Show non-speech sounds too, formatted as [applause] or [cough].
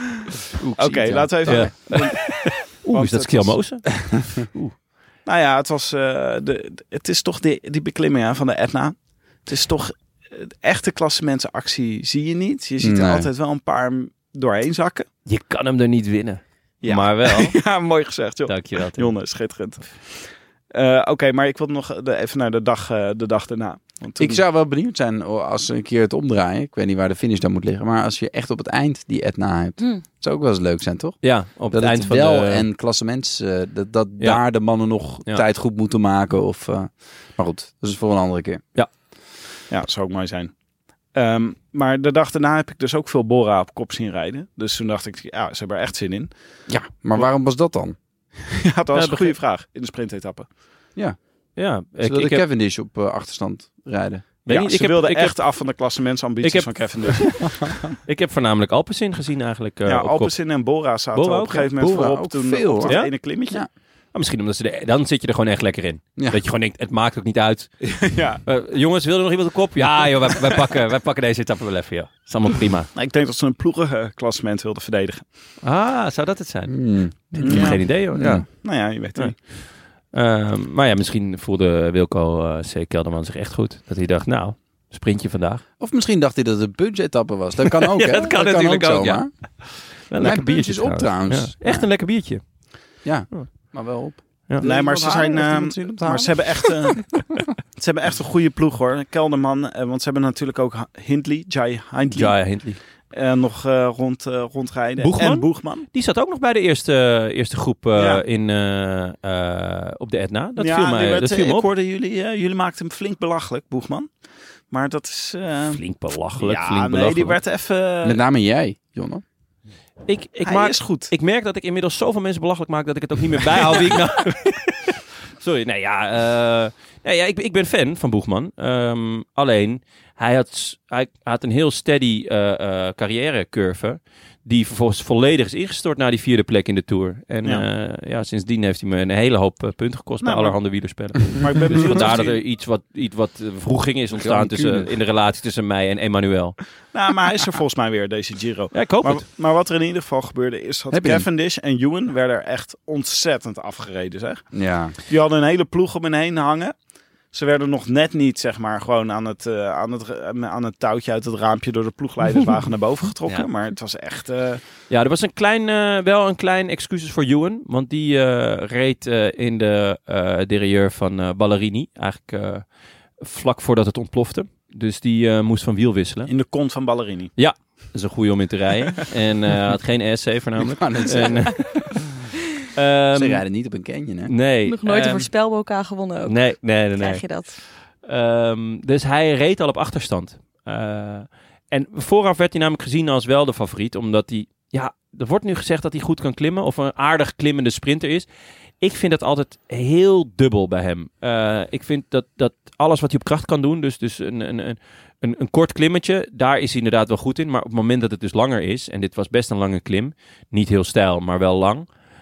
Oeks, Oké, iets laten we even... Ja. [laughs] Oeh, is dat Want het was- schelmozen? Nou ja, het, was, eh, de, de- het is toch die, die beklimming hè, van de Etna. Het is toch... eh, Echte klassementsactie zie je niet. Je ziet Nee. er altijd wel een paar m- doorheen zakken. [laughs] Je kan hem er niet winnen. Ja. Maar wel. [laughs] ja, mooi gezegd, joh. Dank je wel. Tim. Jonne, schitterend. Eh, Oké, maar ik wil nog de- even naar de dag, eh, de dag daarna. Want toen- Ik zou wel benieuwd zijn oh, als ze een keer het omdraaien. Ik weet niet waar de finish dan moet liggen. Maar als je echt op het eind die Etna hebt. Hm. Zou ook wel eens leuk zijn, toch? Ja, op dat het eind het van wel de... en klassements, eh, dat, dat Ja. daar de mannen nog Ja. tijd goed moeten maken. Of, eh, maar goed, dat is voor een andere keer. Ja, zou ook mooi zijn. Ehm, maar de dag daarna heb ik dus ook veel Bora op kop zien rijden. Dus toen dacht ik, ja, ze hebben er echt zin in. [laughs] Ja, maar waarom was dat dan? Ja, dat was een begrijp- goede vraag in de sprintetappe. Ja, ik, Zodat ik, de heb, Cavendish op eh, achterstand rijden. weet Ja, niet, ze ik, heb, wilden ik, echt heb, af van de klassementsambities ik heb- van Kevin Dutch. ik heb voornamelijk Alpecin gezien eigenlijk. eh, ja, op kop. Alpecin en Bora zaten Bora op ook, een gegeven moment ja. Bora voorop ook toen veel, op dat hoor. ene klimmetje. Ja. Ja. Maar Nou, misschien omdat ze de, dan zit je er gewoon echt lekker in. Ja. Dat je gewoon denkt, het maakt ook niet uit. [laughs] Eh, jongens, wil er nog iemand op kop? Ja, joh, wij, wij, pakken, wij pakken deze etappe wel even, joh. Is allemaal prima. Nou, ik denk dat ze een ploegenklassement wilden verdedigen. Ah, zou dat het zijn? Hmm. Ik heb Ja. geen idee, hoor. Ja. Nou ja, je weet het Nee. niet. Ehm, maar ja, misschien voelde Wilco eh, C. Kelderman zich echt goed. Dat hij dacht, nou, sprintje vandaag. Of misschien dacht hij dat het budgettappen [laughs] was. Dat kan ook, Ja, hè? dat kan natuurlijk ook, ja. zomaar. Wel Mijn puntje is op trouwens. Ja, echt Ja. een lekker biertje. Maar wel op. Ja. Nee, maar ze zijn... ehm, maar ze hebben, echt, eh, [laughs] ze hebben echt een goede ploeg, hoor. Kelderman, eh, want ze hebben natuurlijk ook Ha- Hindley, Jai Hindley, Jaya Hindley. eh, nog eh, rond, eh, rondrijden. Boegman? En Boegman. Die zat ook nog bij de eerste, eerste groep eh, Ja. in, eh, eh, op de Etna. Dat Ja, viel die mij, werd, dat eh, viel me Ik op. hoorde jullie, eh, jullie maakten hem flink belachelijk, Boegman. Maar dat is... eh, Flink belachelijk, ja, flink nee, belachelijk. die werd even... Met name jij, Jonne. ik, ik, Hij maak, is goed. ik merk dat ik inmiddels zoveel mensen belachelijk maak dat ik het ook niet meer bijhoud wie ik [laughs] nou... Sorry, nee ja, eh, nee, ja ik, ik ben fan van Boegman. Ehm, alleen, Hij had, s- hij had een heel steady eh, eh, carrièrecurve. Die vervolgens volledig is ingestort naar die vierde plek in de Tour. En ja. ja, sindsdien heeft hij me een hele hoop eh, punten gekost Nou, bij maar- allerhande [laughs] wielerspellen. Maar ik ben Dus benieuwd of vandaar dat er hij... iets wat, iets wat eh, wroeging is ontstaan Rancune. tussen, in de relatie tussen mij en Emmanuel. Nou, maar hij is er volgens mij weer, deze Giro. Ja, ik hoop Maar, het. maar wat er in ieder geval gebeurde is dat Heb je hem? Cavendish en Ewan werden er echt ontzettend afgereden, zeg. [laughs] Ja. Die hadden een hele ploeg om hen heen hangen. Ze werden nog net niet, zeg maar, gewoon aan het, eh, aan het, eh, aan het touwtje uit het raampje door de [laughs] ploegleiderswagen naar boven getrokken. Ja. Maar het was echt... eh, Ja, er was een klein, eh, wel een klein excuses voor Ewan. Want die eh, reed eh, in de eh derailleur van eh, Ballerini. Eigenlijk eh, vlak voordat het ontplofte. Dus die eh, moest van wiel wisselen. in de kont van Ballerini. Dat is een goede om in te rijden. [laughs] en eh, had geen SC [laughs] voornamelijk. kan het En, eh, Ze ehm, rijden niet op een canyon, hè? Nee. Nog nooit een ehm, voorspelbokaal gewonnen ook. Nee, nee, nee. nee. Krijg je dat? Ehm, dus hij reed al op achterstand. Eh, en vooraf werd hij namelijk gezien als wel de favoriet, omdat hij... Ja, er wordt nu gezegd dat hij goed kan klimmen of een aardig klimmende sprinter is. Ik vind dat altijd heel dubbel bij hem. Eh, ik vind dat, dat alles wat hij op kracht kan doen, dus, dus een, een, een, een, een kort klimmetje, daar is hij inderdaad wel goed in. Maar op het moment dat het dus langer is, en dit was best een lange klim, niet heel stijl, maar wel lang.